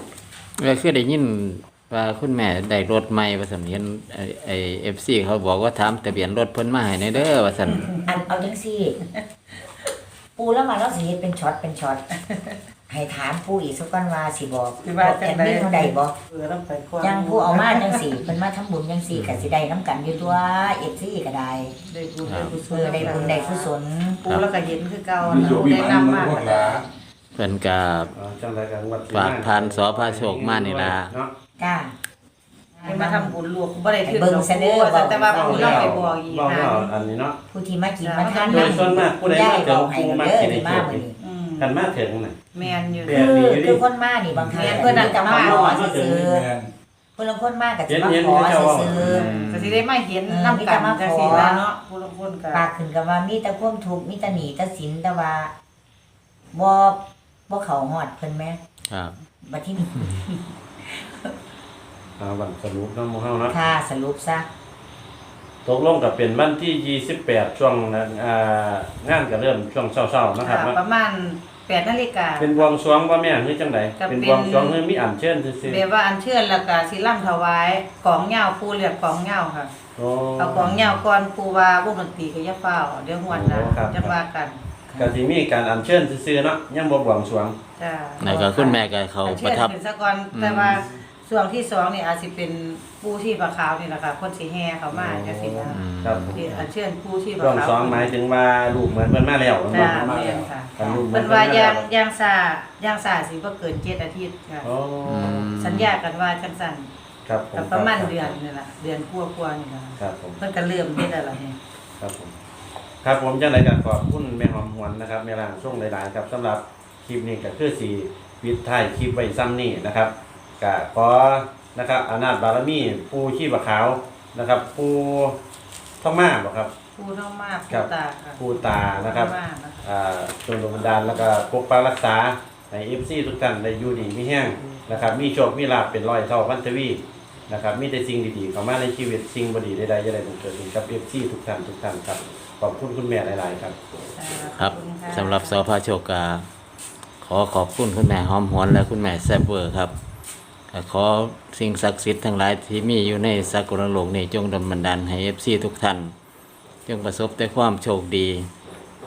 เวลาคือได้ยินว่าคุณแม่ได้รถใหม่ว่าสันเห็นไอ้ไอ้เอฟซีเขาบอกว่าถามทะเบียนรถเพิ่นมาให้ในเด้อว่าสันอันเอาจังซี่ ปูแล้วมาแล้วสิเฮ็ดเป็นช็อตเป็นช็อต ให้ถามปูอีกสักก่อนว่าสิบอกสิว่าแอจังดได๋มินเท่าใดบ่เออต้องไปความยังผู้เอามาจังสี่เพิ่นมาทำบุญจังสี่ก็สิได้นํกันอยู่ตัว FC ก็ได้ได้บุญได้กุศเอลอได้บุญได้กุศลปูแล้วก็เห็นคือเก่ามีโชคมีได้มันนำมันมาพวกหลาเพิ่นกับอ๋อจังไรกันวัดฝากผ่านสพระโชคมานี่ล่ะ เนาะจ้า ให้มาทำบุญลูกบ่ได้ถึงเบิ่งดอกซะเด้อปูแต่ว่าปูเราไปบอกอีกบอกนะว่าอันนี้เนาะผู้ที่มากินมาทานโดยส่วนมากผู้ใดมาเจอให้ผู้มาเด้อกินในที่โชมาคมื้อนี้อืมกันมาถึงน่ะแม่นอยู่แบคืบอนี้อยู่ดิคือคนมานี่บางครั้งแม่นเพิ่นอาจจะมาขอมาถึซื้งอแม่นๆคนละคนมาก็สิมาเห็นขอเห็นเขาซื้ออืมก็สิได้มาเห็นนำกันจังซี่ล่ะเนาะผู้ลางคนก็ๆปากขึ้นกับว่ามีแต่ความทุกข์มีแต่หนีแต่สินแต่ว่าบ่บ่เข้าฮอดเพิ่นแหมครับบัดที่นี่ อ่าวันสรุปเนาะหมู่เฮาเนาะค่ะสรุปซะตกลงกับเป็นวันที่ 28 ช่วงนั้นอ่างานก็เริ่มช่วงเช้าๆนะครับค่ะเนาะประมาณ8นาฬิกา เป็นบวงสรวงบ่แม่นคือจังไดก็เป็นเป็นบวงสรวงคือมีอัญเชิญซื่อแบบว่าอันเชิญแล้วก็สิร่ำถวายกองเหย้าปูเรียกกองเหย้าค่ะ ๆโอ้ เอากองเหย้าก่อนปูว่าวงดนตรีก็อย่าเฝ้าเดี๋ยวงวดหน้าโอ้ครับ จะว่ากันก็สิมีการอัญเชิญซื่อๆเนาะยังบ่บวงสรวง จ้าแล้วก็คุณแม่ก็เขาอันปเชิญระทับ ขึ้นซะก่อนอืมแต่ว่า ช่วงที่สองนี่อาจสิเป็นปูที่ปลาขาวนี่แหละค่ะคนสิแห่เขามาจังซี่นะอืมครับผมที่อันเชิญปูที่ปช่วลางขาวสองหมายถึงว่าลูกเหมือนเพิ่นมาแล้วจ้าเนาะแม่นค่ะกันลูกเหมืเพิ่อนนเพิ่นว่ามาย่าแล้งวย่างซ่าย่างซ่าสิบ่เกิน7อาทิตย์ค่ะ โอ้อืมสัญญากันว่าจังซั่นครับผมก็ประมาณเดือนนี่ล่ะเดือนกว่าๆนี่ล่ะครับผม เพิ่นก็เริ่มเฮ็ดแล้วล่ะนี่ครับผมครับผมจังไดก็ขอบคุณแม่หอมหวนนะครับแม่ล่างช่วงหลายๆครับสำหรับคลิปนี้ก็คือสีปิดท้ายคลิปไว้ซ้ำนี่นะครับ ก็ขอนะครับอำนาจบารมีปูชีพขาวนะครับ ปูท่องมาบ่ครับ ปูเท่ามากครัปูบ ตาค่ะปูตานะครับปูมากนะคะอ่าจงดลบันดาลแล้วก็ปกปักรักษาในเอฟซีทุกท่านได้อยู่ดีมีแห้งนะครับ มีโชคมีลาภเป็นร้อยเท่าพันทวีนะครับมีแต่สิ่งดีๆเข้ามาในชีวิตสิ่งบ่ดีใดๆจะได้บังเกิดขึ้นกับเอฟซีทุกท่านทุกท่านครับขอบคุณคุณแม่หลายๆครับ ครับขอณะสำหรับสพโชคกาขอขอบคุณคุณแม่หอมหวนและคุณแม่แซบเวอร์ครับก็ ขอสิ่งศักดิ์สิทธิ์ทั้งหลายที่มีอยู่ในสากลโลกนี้จงดลบันดาลให้เอฟซีทุกท่าน จงประสบแต่ความโชคดี